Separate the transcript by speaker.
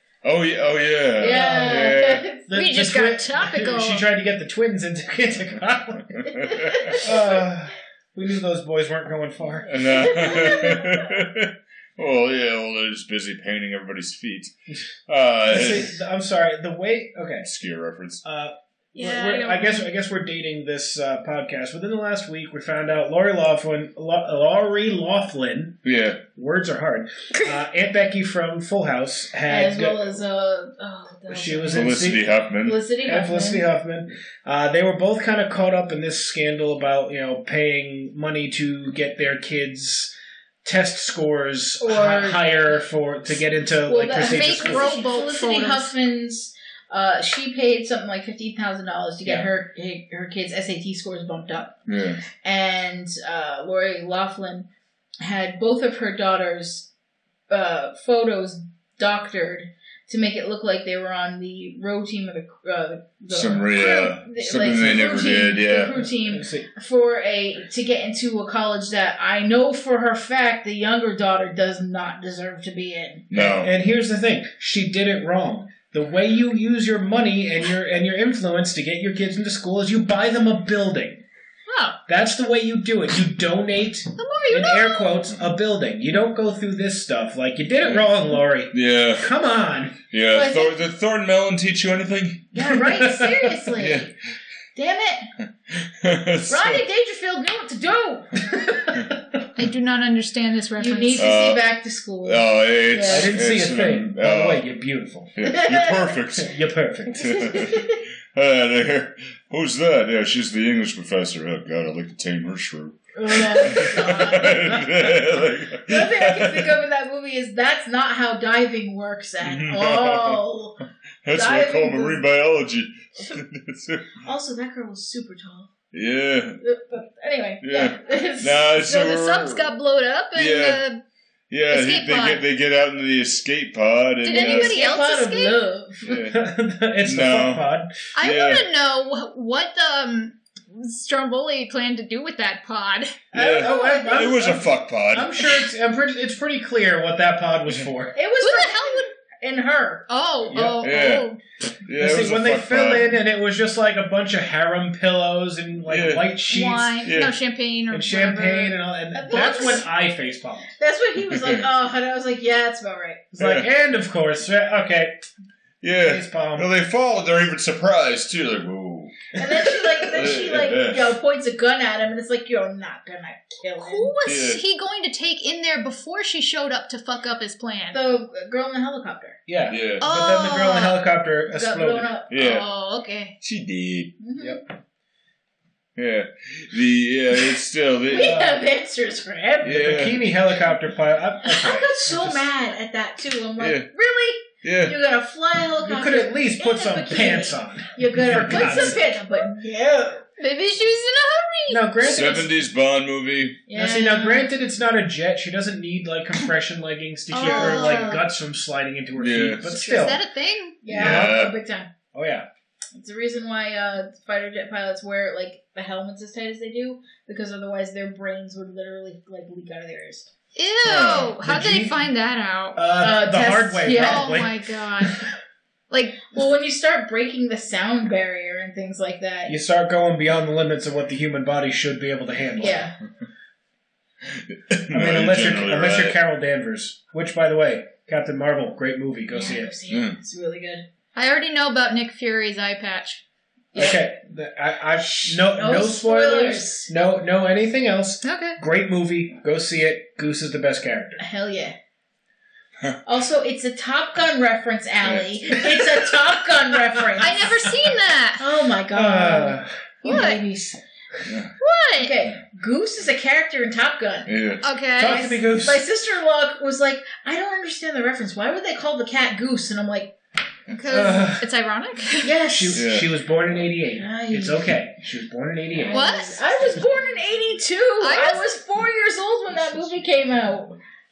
Speaker 1: oh yeah, oh yeah.
Speaker 2: Yeah.
Speaker 3: The-
Speaker 4: We
Speaker 3: the
Speaker 4: just got
Speaker 3: twin-
Speaker 4: topical.
Speaker 3: she tried to get the twins into into college. Uh, we knew those boys weren't going far.
Speaker 1: And, uh, well, yeah. Well, they're just busy painting everybody's feet. Uh,
Speaker 3: See, I'm sorry. The way okay.
Speaker 1: obscure reference.
Speaker 3: Uh,
Speaker 4: Yeah,
Speaker 3: We're-
Speaker 4: I
Speaker 3: we're-
Speaker 4: don't-
Speaker 3: I, guess I guess we're dating this uh, podcast. Within the last week, we found out Lori Laughlin, La- Lori Laughlin,
Speaker 1: Yeah.
Speaker 3: words are hard. Uh, Aunt Becky from Full House
Speaker 2: As
Speaker 3: had
Speaker 2: well as uh, oh, that
Speaker 3: she was in
Speaker 1: Felicity Huffman.
Speaker 2: Felicity
Speaker 3: and
Speaker 2: Huffman.
Speaker 3: Felicity Huffman. Uh, they were both kind of caught up in this scandal about you know paying money to get their kids. Test scores
Speaker 2: Or-
Speaker 3: hi- higher for to get into
Speaker 2: Well,
Speaker 3: like
Speaker 2: that
Speaker 3: prestigious
Speaker 4: fake
Speaker 3: schools.
Speaker 4: rope
Speaker 2: Felicity
Speaker 4: photos.
Speaker 2: Huffman's. Uh, she paid something like fifteen thousand dollars to get
Speaker 3: Yeah.
Speaker 2: her her kids' SAT scores bumped up,
Speaker 1: Yeah.
Speaker 2: and uh, Lori Laughlin had both of her daughters' uh, photos doctored to make it look like they were on the row team of the, uh, the
Speaker 1: Some re-
Speaker 2: crew-
Speaker 1: uh,
Speaker 2: the-
Speaker 1: something
Speaker 2: the
Speaker 1: they
Speaker 2: crew
Speaker 1: never
Speaker 2: team-
Speaker 1: did, yeah.
Speaker 2: the crew team
Speaker 3: See,
Speaker 2: for a to get into a college that I know for her fact the younger daughter does not deserve to be in.
Speaker 1: No.
Speaker 3: And here's the thing: she did it wrong. The way you use your money and your and your influence to get your kids into school is you buy them a building.
Speaker 4: Oh,
Speaker 3: That's the way you do it. You donate,
Speaker 4: the more you
Speaker 3: in
Speaker 4: know.
Speaker 3: air quotes, a building. You don't go through this stuff like you did it wrong, Lori.
Speaker 1: Yeah.
Speaker 3: Come on.
Speaker 1: Yeah.
Speaker 2: Well, I
Speaker 1: Thor- did Thorn Melon teach you anything?
Speaker 2: Yeah, right. Seriously.
Speaker 1: Yeah.
Speaker 2: Damn it,
Speaker 1: So-
Speaker 2: Rodney Dangerfield knew what to do.
Speaker 4: I do not understand this
Speaker 2: You
Speaker 4: reference.
Speaker 2: need to
Speaker 1: Uh,
Speaker 2: see back to school.
Speaker 1: Oh, it's.
Speaker 2: Yeah.
Speaker 3: I didn't see a
Speaker 1: it's an-
Speaker 3: thing. By the
Speaker 1: oh,
Speaker 3: way, you're beautiful.
Speaker 1: yeah, You're perfect.
Speaker 3: You're perfect.
Speaker 2: Oh,
Speaker 1: Hi there. Who's that? Yeah, she's the English professor. Oh God, I'd like to tame her shrew.
Speaker 2: Oh, God. The only thing I can think
Speaker 1: That's
Speaker 2: of in that movie is that's not how diving works at
Speaker 1: No.
Speaker 2: all.
Speaker 1: what I call
Speaker 2: Diving
Speaker 1: marine biology.
Speaker 2: Also, that girl was super tall.
Speaker 1: yeah.
Speaker 2: Anyway,
Speaker 1: Yeah.
Speaker 2: yeah.
Speaker 1: Nah, so,
Speaker 4: so the
Speaker 1: we're-
Speaker 4: subs got blown up, and
Speaker 1: Yeah.
Speaker 4: uh,
Speaker 1: yeah. He,
Speaker 4: escape
Speaker 1: they
Speaker 4: pod.
Speaker 1: get they get out into the escape pod. And,
Speaker 4: Did
Speaker 1: uh,
Speaker 4: anybody-
Speaker 2: Escape
Speaker 4: else
Speaker 2: out of
Speaker 4: escape?
Speaker 2: love.
Speaker 1: yeah.
Speaker 3: it's the
Speaker 1: No.
Speaker 3: fuck pod.
Speaker 4: I
Speaker 1: Yeah.
Speaker 4: want to know wh- what um, Stromboli planned to do with that pod.
Speaker 3: I don't
Speaker 1: Yeah.
Speaker 3: know, Oh, I- I'm-
Speaker 1: it was a
Speaker 3: I'm-
Speaker 1: fuck pod.
Speaker 3: I'm sure it's, I'm pretty, it's pretty clear what that pod was for.
Speaker 2: It
Speaker 4: Who
Speaker 2: was
Speaker 4: the hell would?
Speaker 2: for in her.
Speaker 4: Oh,
Speaker 3: Yeah.
Speaker 4: oh,
Speaker 1: Yeah.
Speaker 4: oh!
Speaker 1: yeah, it
Speaker 3: You
Speaker 1: was
Speaker 3: see,
Speaker 1: a
Speaker 3: when they
Speaker 1: fuck
Speaker 3: fill
Speaker 1: pod.
Speaker 3: in and it was just like a bunch of harem pillows and like
Speaker 1: Yeah.
Speaker 3: white sheets
Speaker 4: Wine,
Speaker 1: yeah.
Speaker 4: no champagne or
Speaker 3: and champagne
Speaker 4: whatever.
Speaker 3: and all and
Speaker 2: That
Speaker 3: that's when
Speaker 2: looks-
Speaker 3: I face pumped.
Speaker 2: That's what he was like. Oh, and I was like, yeah, that's about right.
Speaker 3: It's like, and of course, yeah, okay,
Speaker 1: Yeah.
Speaker 3: face palm.
Speaker 1: Well, they fall. They're even surprised too. Like whoa.
Speaker 2: And then she like, then she like, you know, points a gun at him, and it's like, you're not gonna kill
Speaker 4: Who
Speaker 2: him.
Speaker 4: was
Speaker 1: Yeah.
Speaker 4: he going to take in there before she showed up to fuck up his plan?
Speaker 2: The girl in the helicopter
Speaker 3: Yeah.
Speaker 1: Yeah.
Speaker 3: But then the girl in the
Speaker 4: Oh.
Speaker 3: helicopter
Speaker 2: got blown
Speaker 3: exploded.
Speaker 2: up.
Speaker 1: Yeah.
Speaker 4: Oh, okay.
Speaker 1: She did.
Speaker 2: Mhm.
Speaker 3: Yep.
Speaker 1: Yeah. The yeah. It's still. The,
Speaker 2: We have answers for everything.
Speaker 3: The
Speaker 1: Yeah.
Speaker 3: bikini helicopter pilot. I,
Speaker 2: I
Speaker 3: okay.
Speaker 2: got so
Speaker 3: Just-
Speaker 2: mad at that too. I'm like,
Speaker 1: Yeah.
Speaker 2: really?
Speaker 1: Yeah.
Speaker 2: You're gonna fly a helicopter?
Speaker 3: You could at least put
Speaker 2: in a
Speaker 3: some
Speaker 2: bikini.
Speaker 3: pants on.
Speaker 2: You're gonna
Speaker 3: For
Speaker 2: put
Speaker 3: God's
Speaker 2: some pants, but no.
Speaker 4: Maybe she was in a hurry.
Speaker 3: Now, granted, it's,
Speaker 1: Seventies Bond movie.
Speaker 3: now, see, now granted, it's not a jet. She doesn't need like compression leggings to keep her
Speaker 4: Oh.
Speaker 3: like guts from sliding into her
Speaker 1: Yeah.
Speaker 3: feet. But
Speaker 4: Is
Speaker 3: still,
Speaker 4: that a thing?
Speaker 2: Yeah,
Speaker 1: Yeah.
Speaker 2: big time.
Speaker 3: oh yeah,
Speaker 2: It's the reason why uh, fighter jet pilots wear like the helmets as tight as they do because otherwise their brains would literally like leak out of their ears.
Speaker 4: Ew!
Speaker 1: Huh.
Speaker 4: How
Speaker 3: Did
Speaker 4: did they
Speaker 3: you-
Speaker 4: find that out?
Speaker 3: uh,
Speaker 2: Uh,
Speaker 3: the
Speaker 2: tests-
Speaker 3: hard way
Speaker 2: yeah.
Speaker 3: probably.
Speaker 4: Oh my god! like
Speaker 2: Well, when you start breaking the sound barrier and things like that,
Speaker 3: you start going beyond the limits of what the human body should be able to handle.
Speaker 2: yeah,
Speaker 3: I mean, unless you're unless you're Carol Danvers, which, by the way, Captain Marvel, great movie. Go see
Speaker 2: Yeah,
Speaker 3: it.
Speaker 2: I've seen it.
Speaker 1: Mm.
Speaker 2: It's really good.
Speaker 4: I already know about Nick Fury's eye patch.
Speaker 2: Yeah.
Speaker 3: Okay, the- I, I no
Speaker 2: No
Speaker 3: no, spoilers. No no anything else.
Speaker 4: Okay.
Speaker 3: Great movie. Go see it. Goose is the best character.
Speaker 2: Hell yeah. also, it's a Top Gun reference, Allie. it's a Top Gun reference.
Speaker 4: I never seen that.
Speaker 2: Oh my god.
Speaker 3: Uh,
Speaker 2: You
Speaker 4: What?
Speaker 2: babies.
Speaker 4: What?
Speaker 2: Okay, Goose is a character in Top Gun.
Speaker 1: yeah.
Speaker 4: Okay.
Speaker 3: talk to me, Goose.
Speaker 2: My sister in law was like, I don't understand the reference. Why would they call the cat Goose? And I'm like,
Speaker 4: Because
Speaker 3: Ugh.
Speaker 4: it's ironic.
Speaker 2: yes.
Speaker 3: She,
Speaker 1: Yeah.
Speaker 3: she was born in '88.
Speaker 2: Nice.
Speaker 3: It's okay. She was born in '88.
Speaker 4: What?
Speaker 2: I was born in 82. I
Speaker 4: I
Speaker 2: was,
Speaker 4: was-
Speaker 2: four years old when that movie came out.